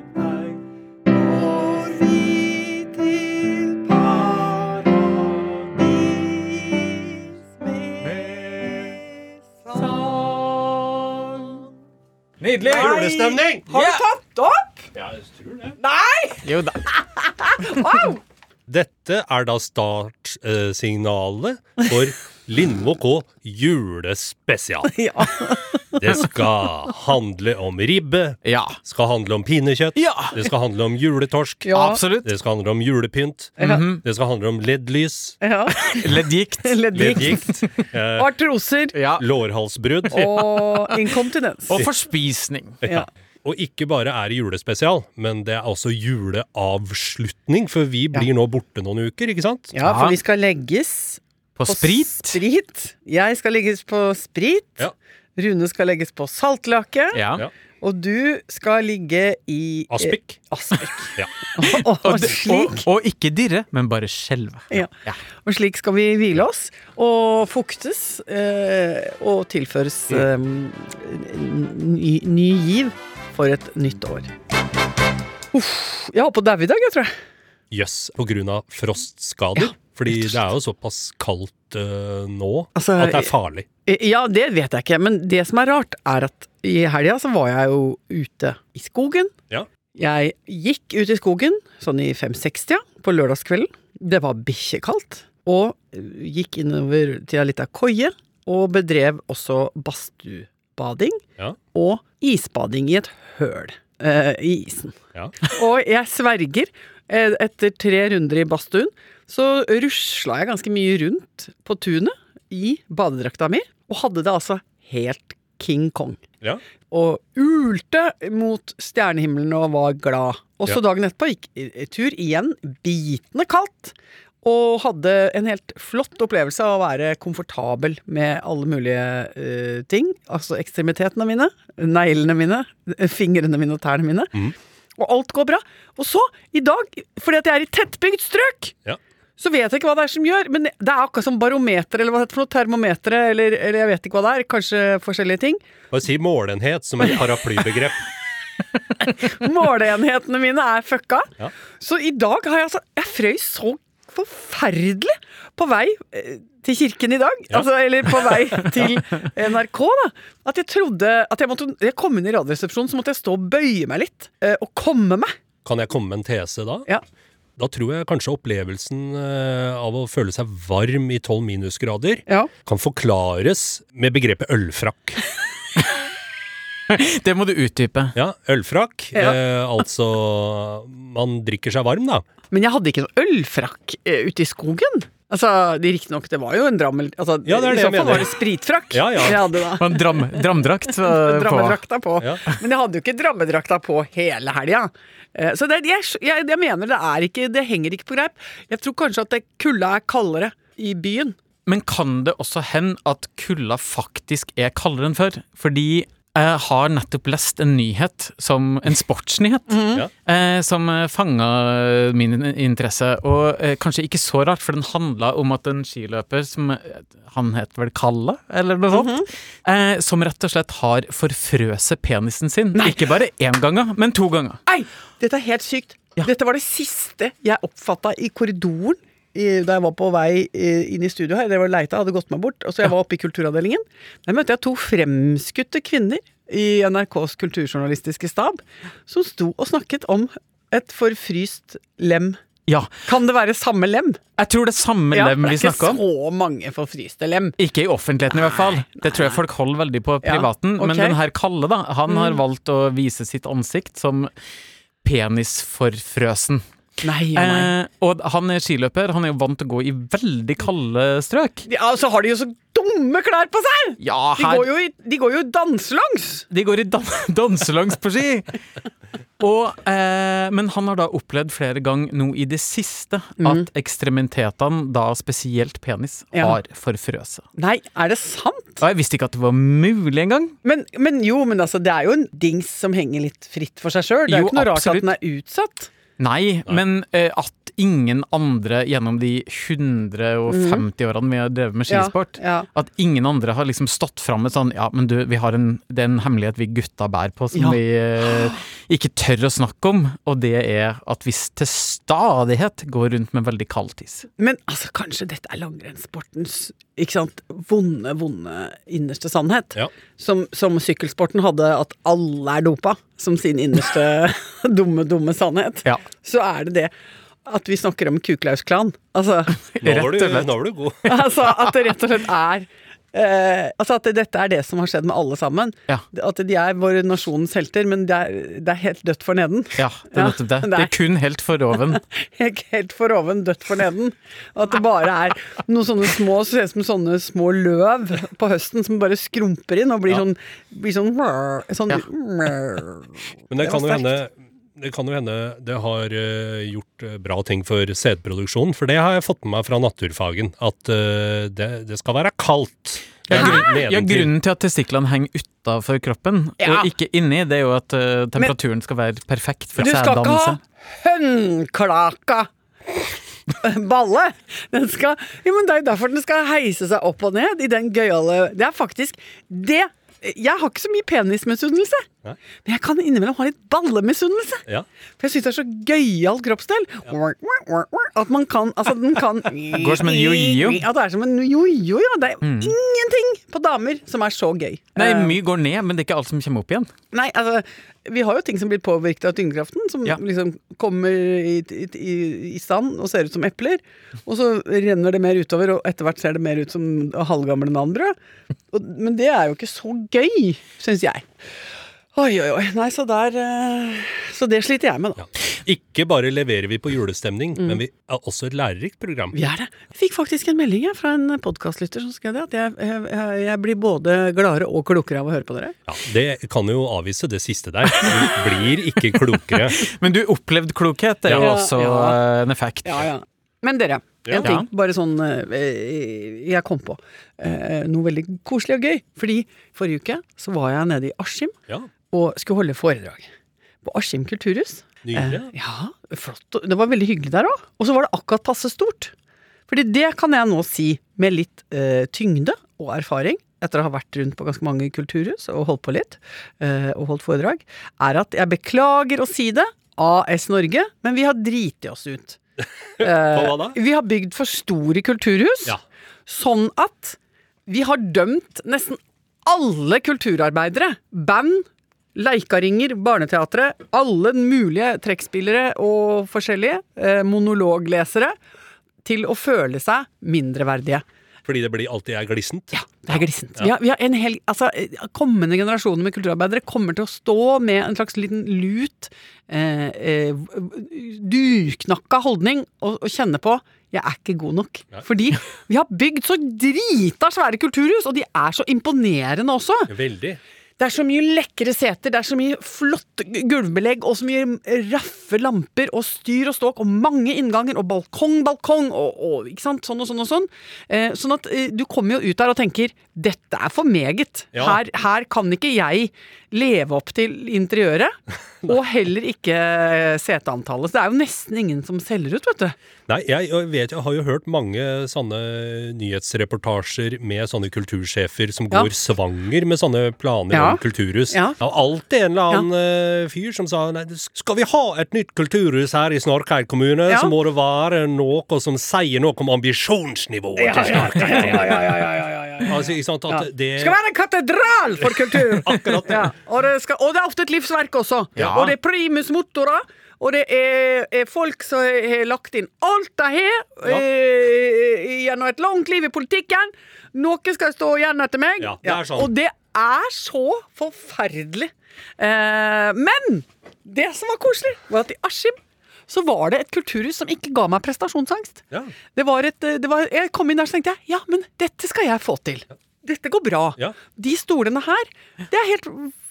Nydelig! Julestemning! Har du tatt opp? Ja, jeg tror det. Nei! Jo da. Dette er da startsignalet for Lindmo K julespesial. Ja. Det skal handle om ribbe, Ja. skal handle om pinnekjøtt, Ja. det skal handle om juletorsk, Ja. Absolutt. det skal handle om julepynt, Mhm. det skal handle om leddlys, ja. Leddgikt. leddgikt, eh, Artroser Ja. lårhalsbrudd. og inkontinens. Og forspisning. Ja. Og ikke bare er det julespesial, men det er også juleavslutning, for vi blir nå borte noen uker, ikke sant? ja, for vi skal legges På på sprit. sprit. Jeg skal legges på sprit. Ja. Rune skal legges på saltlake. Ja. Ja. Og du skal ligge i eh, Aspik. Aspik. Ja. og, og, Og, det- slik, og, og ikke dirre, men bare skjelve. ja. Ja. og slik skal vi hvile oss, og fuktes, eh, og tilføres eh, Mm. ny, ny giv for et nytt år. Uff. Jeg holdt på å daue i dag, jeg, tror jeg. Jøss, på grunn av frostskader. Fordi det er jo såpass kaldt eh, nå Altså, at det er farlig. Eh, Ja, det vet jeg ikke, men det som er rart, er at i helga så var jeg jo ute i skogen. Ja. Jeg gikk ut i skogen sånn i 5-60-tida på lørdagskvelden. Det var bikkjekaldt. Og eh, gikk innover til ei lita koie, og bedrev også badstuebading. Ja. Og isbading i et høl eh, i isen. Ja. Og jeg sverger, eh, etter tre runder i badstuen, så rusla jeg ganske mye rundt på tunet i badedrakta mi, og hadde det altså helt King Kong. Ja. Og ulte mot stjernehimmelen og var glad. Og så Ja. dagen etterpå gikk i- i tur igjen, bitende kaldt, og hadde en helt flott opplevelse av å være komfortabel med alle mulige eh, ting. Altså ekstremitetene mine, neglene mine, fingrene mine og tærne mine. Mhm. Og alt går bra. Og så, i dag, fordi at jeg er i tettbygd strøk, Ja. så vet jeg ikke hva det er som gjør. Men det er akkurat som barometer, eller hva det heter for noe, termometer, eller, eller jeg vet ikke hva det er. Kanskje forskjellige ting. Bare si målenhet som et paraplybegrep. Måleenhetene mine er fucka. Ja. Så i dag har jeg altså Jeg frøys så forferdelig på vei eh, til kirken i dag. Ja. Altså, eller på vei til NRK, da. At jeg trodde at jeg måtte Jeg kom inn i Radioresepsjonen, så måtte jeg stå og bøye meg litt. eh, Og komme meg. Kan jeg komme med en tese da? Ja. Da tror jeg kanskje opplevelsen eh, av å føle seg varm i tolv minusgrader Ja. kan forklares med begrepet ølfrakk. Det må du utdype. Ja, ølfrakk. Ja. Eh, altså Man drikker seg varm, da. Men jeg hadde ikke noe ølfrakk eh, ute i skogen. Altså, det Riktignok, det var jo en drammel... Altså, Ja, det er det I så jeg fall mener. var det spritfrakk Ja, ja. jeg hadde da. Og en dram, dramdrakt. eh, på. Drammedrakta på. Ja. Men jeg hadde jo ikke drammedrakta på hele helga. Eh, Så det, jeg, jeg, jeg mener det er ikke Det henger ikke på greip. Jeg tror kanskje at det kulda er kaldere i byen. Men kan det også hende at kulda faktisk er kaldere enn før? Fordi jeg har nettopp lest en nyhet, som, en sportsnyhet, Mhm. Ja. eh, som fanga min interesse. Og eh, kanskje ikke så rart, for den handla om at en skiløper som eh, Han het vel Kalle, eller noe sånt? Mhm. eh, som rett og slett har forfrøset penisen sin. Ikke bare én ganger, men to ganger. Ei, dette er helt sykt. Dette var det siste jeg oppfatta i korridoren i, da jeg var på vei eh, inn i studio her. Det var leita, hadde gått meg bort. Og så jeg var oppe i kulturavdelingen. Der møtte jeg to fremskutte kvinner i NRKs kulturjournalistiske stab som sto og snakket om et forfryst lem. Ja. Kan det være samme lem? Jeg tror det er samme Ja, lem for vi det er snakker ikke om. så mange forfryste lem. Ikke i offentligheten i hvert fall. Det tror jeg folk holder veldig på Ja, privaten. ok. Mm. Men den her Kalle, da, han har valgt å vise sitt ansikt som penisforfrøsen. Nei, å nei. Eh, og han er skiløper, han er jo vant til å gå i veldig kalde strøk. Ja, og så har de jo så dumme klær på seg! Ja, De her går jo, i, de går jo danselongs! De går i dan danselangs på ski! Og, eh, men han har da opplevd flere ganger nå i det siste at ekstremitetene, da spesielt penis, Mm. Ja. har forfrøset. Nei, er det sant? Og jeg visste ikke at det var mulig engang. Men, men jo, men altså, det er jo en dings som henger litt fritt for seg sjøl. Det er Jo, jo ikke noe rart absolutt. at den er utsatt. Nei, men eh, at ingen andre gjennom de 150 årene vi har drevet med skisport Mm. Ja, ja. At ingen andre har liksom stått fram med sånn Ja, men du, vi har en, det er en hemmelighet vi gutta bærer på som Ja. vi eh, ikke tør å snakke om, og det er at vi til stadighet går rundt med veldig kald tiss. Men altså, kanskje dette er langrennssportens ikke sant, vonde, vonde innerste sannhet. Ja. Som, som sykkelsporten hadde at alle er dopa som sin innerste dumme, dumme sannhet. Ja. Så er det det at vi snakker om Kuklaus-klan. Altså, Nå var Rett og du, slett. nå var du god. altså at det rett og slett er eh, altså At dette er det som har skjedd med alle sammen. Ja. At de er vår nasjonens helter, men det er, det er helt dødt for neden. Ja, det er Ja, nettopp det. det Det er- er kun helt for oven. Helt helt for oven, dødt for neden. Og At det bare er noen sånne små som ser ut som sånne små løv på høsten som bare skrumper inn og blir Ja. sånn, blir sånn, sånn Ja. Men det Det kan var jo hende det kan jo hende det har eh, gjort eh, bra ting for sædproduksjonen, for det har jeg fått med meg fra naturfagen. At eh, det, det skal være kaldt. Det Ja, er grunn, nedentil. ja, grunnen til at testiklene henger utafor kroppen Ja. og ikke inni, det er jo at eh, temperaturen skal være perfekt for Du skal ikke ha sæddannelse. hønklaka balle! Den skal, jo, men det er jo derfor den skal heise seg opp og ned i den gøyale Det er faktisk det Jeg har ikke så mye penismisunnelse, Nei. men jeg kan innimellom ha litt ballemisunnelse. Ja. For jeg syns det er så gøyal kroppsdel. At man kan Altså, den kan Går som en jojo. Ja, det er som en jojo, ja. Det er ingenting på damer som er så gøy. Nei, Eh, mye går ned, men det er ikke alt som kommer opp igjen. nei, altså Vi har jo ting som blir påvirket av tyngdekraften, som Ja. liksom kommer i, i, i- i stand og ser ut som epler. Og så renner det mer utover, og etter hvert ser det mer ut som halvgamle nanbrød. Og- Men det er jo ikke så gøy, syns jeg. Oi, oi, oi. Nei, så der eh, Så det sliter jeg med, da. Ja. Ikke bare leverer vi på julestemning, Mm. men vi er også et lærerikt program. Vi er det. Jeg fikk faktisk en melding jeg, fra en podkastlytter som skrev det, at jeg, jeg, jeg blir både gladere og klokere av å høre på dere. Ja, det kan jo avvise det siste der. Vi blir ikke klokere. Men du opplevd klokhet er jo Ja. også Ja. eh, en effekt. Ja, ja. Men dere, Ja. en ting bare sånn eh, jeg kom på. Eh, noe veldig koselig og gøy. Fordi forrige uke så var jeg nede i Askim Ja, og skulle holde foredrag. På Askim kulturhus. Nydelig. Eh, ja, flott. Det var veldig hyggelig der òg. Og så var det akkurat passe stort. Fordi det kan jeg nå si med litt eh, tyngde og erfaring, etter å ha vært rundt på ganske mange kulturhus og holdt på litt, eh, og holdt foredrag, er at jeg beklager å si det, AS Norge, men vi har driti oss ut. Eh, På hva da? Vi har bygd for store kulturhus, Ja. sånn at vi har dømt nesten alle kulturarbeidere. Band, leikaringer, barneteatre, alle mulige trekkspillere og forskjellige, eh, monologlesere, til å føle seg mindreverdige. Fordi det blir alltid er glissent. Ja, det er glissent. Vi har, vi har en hel, altså, eh, kommende generasjoner med kulturarbeidere kommer til å stå med en slags liten lut, eh, eh, duknakka holdning, og, og kjenne på jeg er ikke god nok. Fordi vi har bygd så drita svære kulturhus, og de er så imponerende også. Veldig. Det er så mye lekre seter, det er så mye flott g- gulvbelegg og så mye raffe lamper og styr og ståk og mange innganger og balkong, balkong og, og ikke sant, sånn og sånn og sånn. Eh, sånn at eh, du kommer jo ut der og tenker 'dette er for meget'. Ja. Her, her kan ikke jeg leve opp til interiøret, og heller ikke seteantallet. Så det er jo nesten ingen som selger ut, vet du. Nei, jeg, jeg vet, jeg har jo hørt mange sånne nyhetsreportasjer med sånne kultursjefer som Ja. går svanger med sånne planer Ja. om kulturhus. Ja. Det var alltid en eller annen eh, fyr som sa nei, skal vi ha et nytt kulturhus her i Snorkeid kommune, Ja. så må det være noe som sier noe om ambisjonsnivået til Snorkeid. Altså, ikke sant, at det... Det skal være en katedral for kultur! Akkurat det. Ja, og, det skal, og det er ofte et livsverk også. Ja. Og det er primus motorer. Og det er, er folk som har lagt inn alt de har Ja. eh, gjennom et langt liv i politikken. Noe skal stå igjen etter meg. Ja, det er sånn. Og det er så forferdelig. Eh, men det som var koselig, var at i Askim så var det et kulturhus som ikke ga meg prestasjonsangst. Ja. Det var et, det var, jeg kom inn der så tenkte jeg, ja, men dette skal jeg få til. Dette går bra. Ja. De stolene her, det er helt